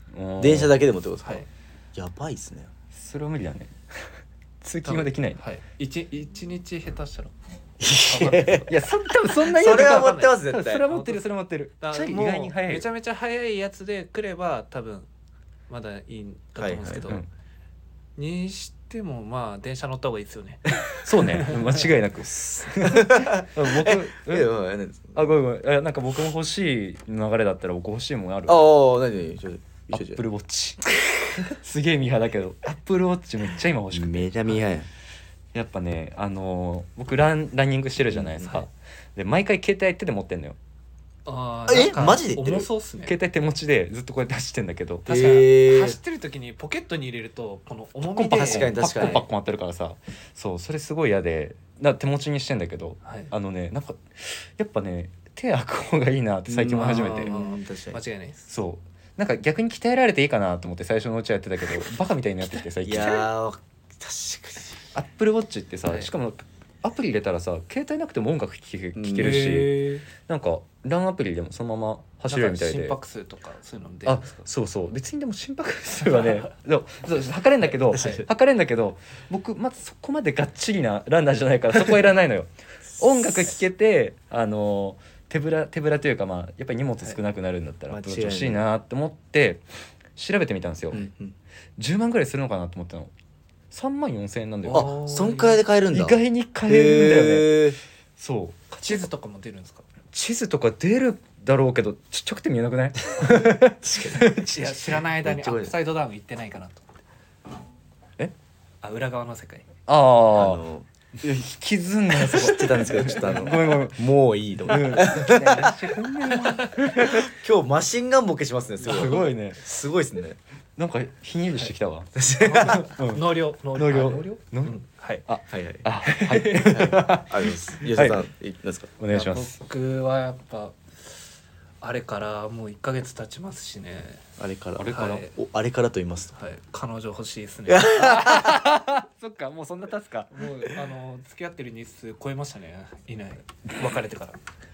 おー電車だけでもってことですか、はいやばいっすねそれは無理だね 通勤はできないはい一一日下手したらいやそ多分そんなにそれはも持ってます多分絶対それは持ってるそれは持ってるチだャリ意外に早いもうよめちゃめちゃ早いやつで来れば多分まだいいんだと思うんですけど、はうんにしてもまあ電車乗った方がいいですよねそうね間違い なく僕えうんうん何ですかあごめんごめんいやなんか僕も欲しい流れだったら僕欲しいもんあるああ何一緒一ア緒ッじプルウォッチ すげえミーハーだけどアップルウォッチめっちゃ今欲しゃくんてめちゃ見やんやっぱねあのー僕ランランニングしてるじゃないですうか、んはで毎回携帯手で持ってんのよあえなんかマジで言ってる重そうっすね携帯手持ちでずっとこうやって走ってんだけどえ確かに、へー走ってる時にポケットに入れるとこの重みでコンパ確かに確かにパッコンパッコンやってるからさそうそれすごい嫌でだ手持ちにしてんだけどはいあのねなんかやっぱね手開く方がいいなって最近も初めてうんまあうん確かに間違いないですそうなんか逆に鍛えられていいかなと思って最初のうちはやってたけどバカみたいになってきて最い近やー確かアップルウォッチってさ、はいしかもアプリ入れたらさ携帯なくても音楽聴けうん聴けるしへーなんか LAN アプリでもそのまま走れるみたいなんかで心拍数とかそういうのも出るんあですかそうそう別にでも心拍数 はねそうそう測れんだけど確かに測れんだけど僕まずそこまでがっちりなランナーじゃないからそこはいらない のよ音楽聴けてあの手ぶら手ぶらというかまあやっぱり荷物少なくなるんだったら、はいアプローチ欲しいなって思って調べてみたんですよ、にうんうん10万ぐらいするのかなと思ったの3万4千円なんだよあそんくらいで買えるん意だ外に買えるんだよね へーそう地図とかも出るんですか地図とか出るだろうけどちっちゃくて見えな くないいや知らない間にめっアちゃ多いップサイドダウン行ってないかなと思ってえあ裏側の世界あああの引きずんなよそ知こってたんですけどちょっとあのごめんごめんもういいと思ってう今日マシンガンボケしますね すん、すごいごいねすごいですねなんかひんやりしてきたわ、うん農業農農業あ農業農業うんはいはいはいあはいあります吉田さんえ何ですかお願いします僕はやっぱあれからもう一ヶ月経ちますしねあれからあれからはいおあれからと言いますとはい彼女欲しいですねそっかもうそんな経つかもうあの付き合ってる日数超えましたねいない別れてから